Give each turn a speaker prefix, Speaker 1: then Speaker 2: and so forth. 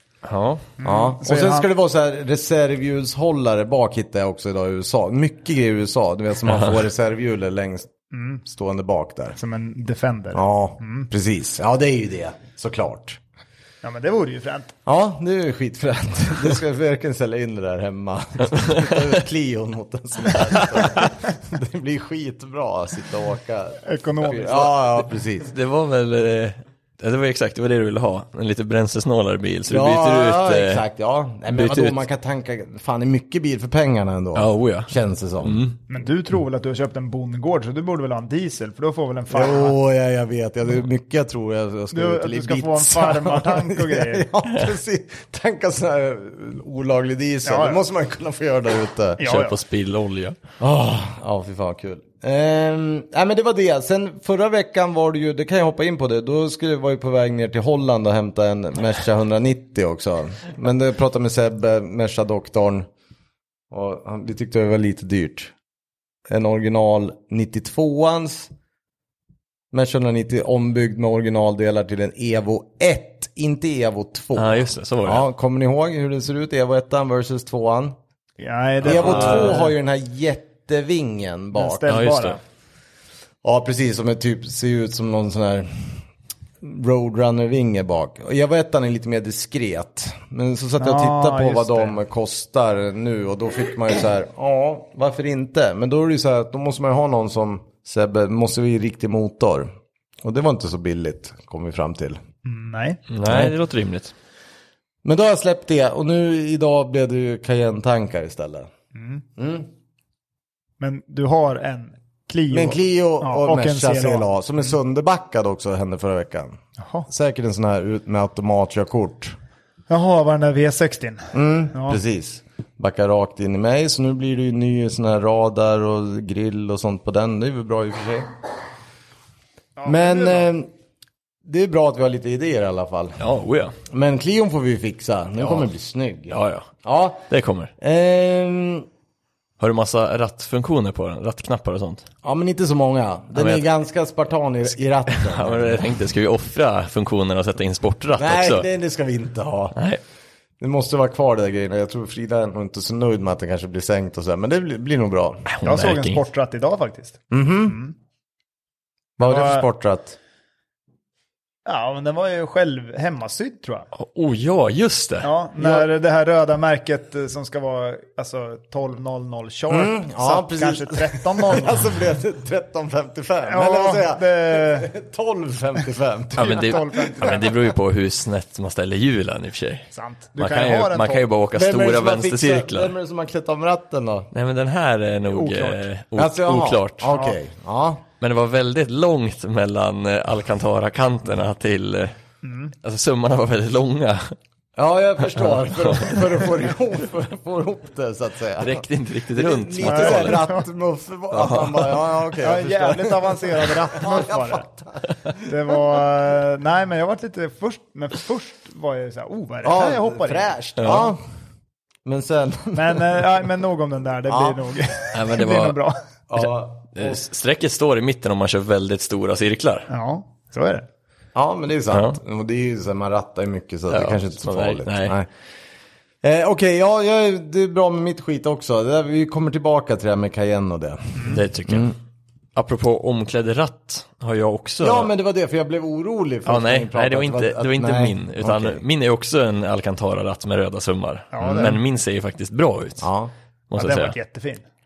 Speaker 1: Ja.
Speaker 2: Ja. Och
Speaker 3: säger
Speaker 2: sen
Speaker 3: han.
Speaker 2: ska det vara så här reservhjulshållare bak hittade jag också idag i USA. Mycket grejer i USA. Du vet som man får reservhjulet längst stående bak där.
Speaker 3: Som en Defender. Ja,
Speaker 2: Ja, precis. Ja det är ju det, såklart.
Speaker 3: men det vore ju fränt.
Speaker 2: Ja, det är ju skitfränt. Det ska jag verkligen sälja in det där hemma. Ta ut Clion mot en sån här. liksom. Det blir skitbra att sitta och åka.
Speaker 3: Ekonomiskt.
Speaker 2: Ja, ja, precis.
Speaker 1: Det var väl, eh, ja, det var exakt, det var det du ville ha. En lite bränslesnålare bil, så du
Speaker 2: Ja,
Speaker 1: byter ut.
Speaker 2: ja,
Speaker 1: eh,
Speaker 2: exakt. Ja. Nej, men
Speaker 1: byter
Speaker 2: vadå,
Speaker 1: ut-
Speaker 2: man kan tanka fan det är mycket bil för pengarna ändå.
Speaker 1: Ja, oh ja.
Speaker 2: Känns det som.
Speaker 3: Men du tror väl att du har köpt en bondgård så du borde väl ha en diesel för då får väl en
Speaker 2: Jo,
Speaker 3: farmar.
Speaker 2: ja, jag vet. Ja, det är mycket jag tror jag, jag ska
Speaker 3: Du-
Speaker 2: ut
Speaker 3: att
Speaker 2: till
Speaker 3: du ska få en
Speaker 2: Ibiza.
Speaker 3: farmartank och grejer.
Speaker 2: ja, precis. Tanka sån här olaglig diesel.
Speaker 3: Ja, ja.
Speaker 2: Det måste man kunna få göra där ute.
Speaker 3: Ja,
Speaker 1: Köpa
Speaker 3: ja.
Speaker 1: spillolja.
Speaker 2: Åh, Ah, Ja, fy fan vad kul. Ehm, nej men det var det. Sen förra veckan var det ju, det kan jag hoppa in på det, då skulle var jag på väg ner till Holland och hämta en Merca 190 också. Men det jag pratade med Sebbe, Merca-doktorn, och han, vi tyckte det var lite dyrt. En original 92ans Merca 190 ombyggd med originaldelar till en Evo 1, inte Evo 2.
Speaker 1: Ja, just det, så var det.
Speaker 2: Ja, kommer ni ihåg hur det ser ut? Evo 1 versus 2an?
Speaker 3: Nej, det
Speaker 2: Evo 2 har ju den här jättevingen
Speaker 3: Den
Speaker 2: bak.
Speaker 1: Ja, just det.
Speaker 3: ställbara.
Speaker 2: Ja, precis. Som är typ, ser ut som någon sån här Roadrunner-vinge bak. Och Evo 1 är lite mer diskret. Men så satt jag och
Speaker 3: Ja,
Speaker 2: tittade på vad
Speaker 3: Ah, just
Speaker 2: de kostar nu och då fick man ju så här, ja, varför inte? Men då är det ju så här att då måste man ju ha någon som, Sebbe, måste vi riktig motor. Och det var inte så billigt, kom vi fram till.
Speaker 3: Nej.
Speaker 1: Nej, det låter rimligt.
Speaker 2: Men då har jag släppt det och nu idag blev det ju Cayenne-tankar istället.
Speaker 3: Men du har en Clio.
Speaker 2: Med en Clio
Speaker 3: Ja,
Speaker 2: och,
Speaker 3: och en
Speaker 2: Merca
Speaker 3: CLA.
Speaker 2: CLA. som är sönderbackad också hände förra veckan.
Speaker 3: Jaha.
Speaker 2: Säkert en sån här ut med automatkörkort.
Speaker 3: Jaha, var den där V60? Ja.
Speaker 2: Precis. Backar rakt in i mig så nu blir det ju ny sån här radar och grill och sånt på den. Det är väl bra i och för sig. Men eh, det är, bra att vi har lite idéer i alla fall.
Speaker 1: Ja, oh ja.
Speaker 2: Men Clion får vi ju fixa. Den kommer bli snygg.
Speaker 1: Ja, ja.
Speaker 2: Ja,
Speaker 1: Det kommer.
Speaker 2: ehm,
Speaker 1: Har du massa rattfunktioner på den? Rattknappar och sånt?
Speaker 2: ja men inte så många. Den
Speaker 1: men
Speaker 2: är
Speaker 1: jag-
Speaker 2: ganska spartan i, i ratten.
Speaker 1: Ja, men jag tänkte, ska vi offra funktionerna och sätta in sportratt
Speaker 2: Nej,
Speaker 1: också?
Speaker 2: det, det ska vi inte ha.
Speaker 1: Nej,
Speaker 2: Det måste vara kvar det där grejen. Jag tror Frida är nog inte så nöjd med att den kanske blir sänkt och så här, Men det blir, blir nog bra.
Speaker 1: hon
Speaker 3: Jag såg
Speaker 1: märker
Speaker 3: en
Speaker 1: inget.
Speaker 3: sportratt idag faktiskt.
Speaker 2: Vad var det för
Speaker 3: Ja.
Speaker 2: sportratt?
Speaker 3: Ja, men den var ju själv hemmasydd tror jag.
Speaker 1: Oh ja, just det.
Speaker 3: Ja, när det här röda märket eh, som ska vara alltså 12.00 sharp
Speaker 2: Mm, ja,
Speaker 3: satt
Speaker 2: precis.
Speaker 3: kanske 13.00.
Speaker 2: Alltså blev det 13.55. Eller vad
Speaker 3: ja,
Speaker 2: säger jag?
Speaker 3: det,
Speaker 2: 12.55.
Speaker 1: Ja, men det, ja,
Speaker 3: 12.55.
Speaker 1: men det beror ju på hur snett man ställer hjulen i och för sig.
Speaker 3: sant. Du
Speaker 1: Man
Speaker 3: kan,
Speaker 1: kan,
Speaker 3: ju ha
Speaker 1: ju,
Speaker 3: den
Speaker 1: man kan ju bara åka
Speaker 2: Vem är det
Speaker 1: stora
Speaker 2: som har fixat-
Speaker 1: vänstercirklar.
Speaker 2: Vem är det som har klätt om ratten då?
Speaker 1: Nej men den här är nog
Speaker 3: Oklart.
Speaker 1: eh, o-
Speaker 2: Alltså, jaha.
Speaker 1: oklart.
Speaker 2: Okej, ja.
Speaker 1: Men det var väldigt långt mellan eh, Alcantara-kanterna till... eh, Alltså summorna var väldigt långa.
Speaker 2: Ja, jag förstår. För, för att få det ihop, för att få ihop det så att säga.
Speaker 1: Det räckte inte riktigt runt.
Speaker 2: Lite såhär
Speaker 1: materialet.
Speaker 2: rattmuff. Att man bara, ja, ja, okej,
Speaker 3: Ja,
Speaker 2: jag
Speaker 3: en
Speaker 2: förstår.
Speaker 3: jävligt avancerad rattmuff var det. Det var, eh, nej men jag var lite först, men först var jag ju så här, oh vad är det här jag hoppar in?
Speaker 2: fräscht. Ja. Men sen,
Speaker 3: Men, eh, ja, men nog om den där, det
Speaker 2: Ja.
Speaker 3: blir nog,
Speaker 1: Nej, men
Speaker 3: det
Speaker 1: det
Speaker 3: blir nog
Speaker 1: var,
Speaker 3: bra.
Speaker 2: ja.
Speaker 1: eh, strecket står i mitten om man kör väldigt stora cirklar.
Speaker 3: Ja, så är det.
Speaker 2: ja, men det är ju sant. Och det är ju så här, man rattar ju mycket så att det
Speaker 1: Ja,
Speaker 2: kanske inte är så
Speaker 1: så nej,
Speaker 2: farligt.
Speaker 1: nej.
Speaker 2: Eh, Okej, ja, jag, det är bra med mitt skit också. Det där, vi kommer tillbaka till det här med Cayenne och det.
Speaker 1: Det tycker jag. Apropå omklädd ratt har jag också...
Speaker 2: Ja, men det var det, för jag blev orolig. För
Speaker 1: Ja,
Speaker 2: att ni
Speaker 1: nej,
Speaker 2: pratade
Speaker 1: nej, det var
Speaker 2: att-
Speaker 1: inte,
Speaker 2: att-
Speaker 1: det var inte
Speaker 2: nej.
Speaker 1: min. Utan
Speaker 2: Okej.
Speaker 1: min är också en Alcantara-ratt med röda summar. men min ser ju faktiskt bra ut.
Speaker 2: Ja.
Speaker 3: Ja,
Speaker 1: Måste
Speaker 3: den
Speaker 1: jag
Speaker 3: var
Speaker 1: säga.
Speaker 3: jättefin.